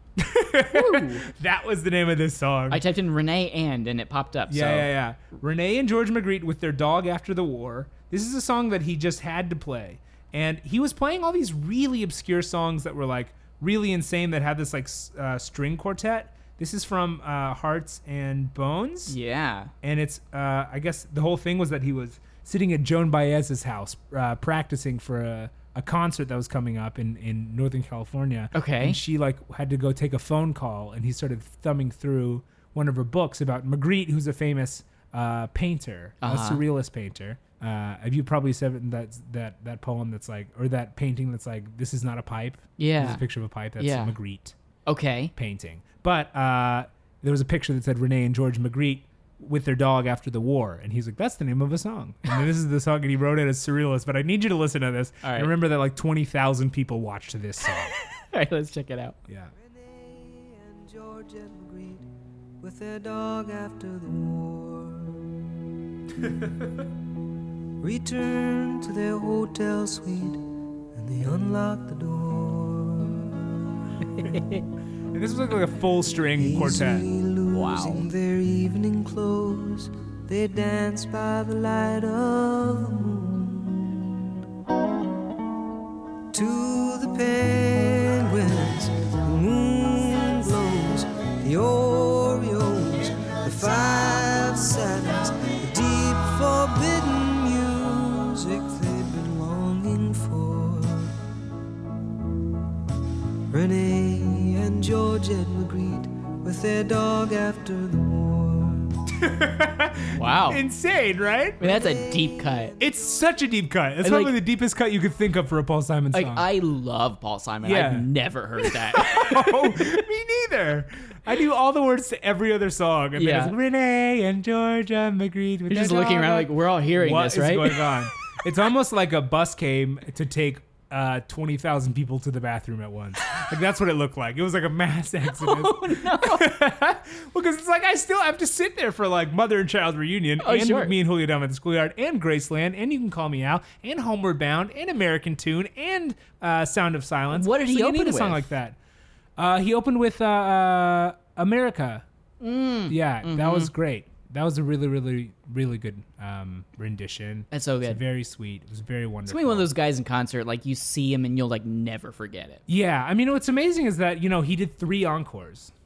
that was the name of this song. I typed in Renee and and it popped up. yeah, so. yeah, yeah. Renee and George Magritte with their dog after the war. This is a song that he just had to play, and he was playing all these really obscure songs that were like really insane that had this like s- uh, string quartet. This is from uh, Hearts and Bones. Yeah. and it's uh, I guess the whole thing was that he was sitting at Joan Baez's house uh, practicing for a, a concert that was coming up in in Northern California. Okay. and she like had to go take a phone call, and he started thumbing through one of her books about Magritte, who's a famous uh, painter, Uh-huh. a surrealist painter. Uh, have you probably said that that that poem that's like or that painting that's like this is not a pipe. this Yeah. is a picture of a pipe. That's Yeah. Magritte Okay. painting. But uh, there was a picture that said Renee and George Magritte with their dog after the war, and he's like, "That's the name of a song." And this is the song, and he wrote it as surrealist. But I need you to listen to this. All right. And remember that like twenty thousand people watched this song. All right, let's check it out. yeah. Renee and George and Greed with their dog after the war. Returned to their hotel suite and they unlocked the door. And this was like, like a full string quartet. Easily losing their evening clothes, they danced by the light of the moon. To the penguins, the moon glows, the Oreos, the five sevens, the deep forbidden music they've been longing for. Renee and Georgette Magritte with their dog after the war. Wow. I mean, Insane, right? that's a deep cut. It's such a deep cut. It's And, like- probably the deepest cut you could think of for a Paul Simon Like song. I love Paul Simon. Yeah. I've never heard that. oh, me neither. I knew all the words to every other song. And Yeah. yeah. like, Renee and Georgia McGreed. You're just looking around like we're all hearing What this, is right? going on? it's almost like a bus came to take uh, 20,000 people to the bathroom at once. Like that's what it looked like. It was like a mass exodus. Oh no. because it's like I still have to sit there for like mother and child reunion Oh, and sure. me and Julio down at the schoolyard and Graceland and you can call me out and Homeward Bound and American Tune and uh, Sound of Silence. What did So he you open need a song with? like that? Uh, he opened with uh, uh, America. Yeah, that was great. That was a really, really, really good um, rendition. That's so It's good. very sweet. It was very wonderful. It's one of those guys in concert, like you see him and you'll like never forget it. Yeah, I mean, what's amazing is that you know he did three encores.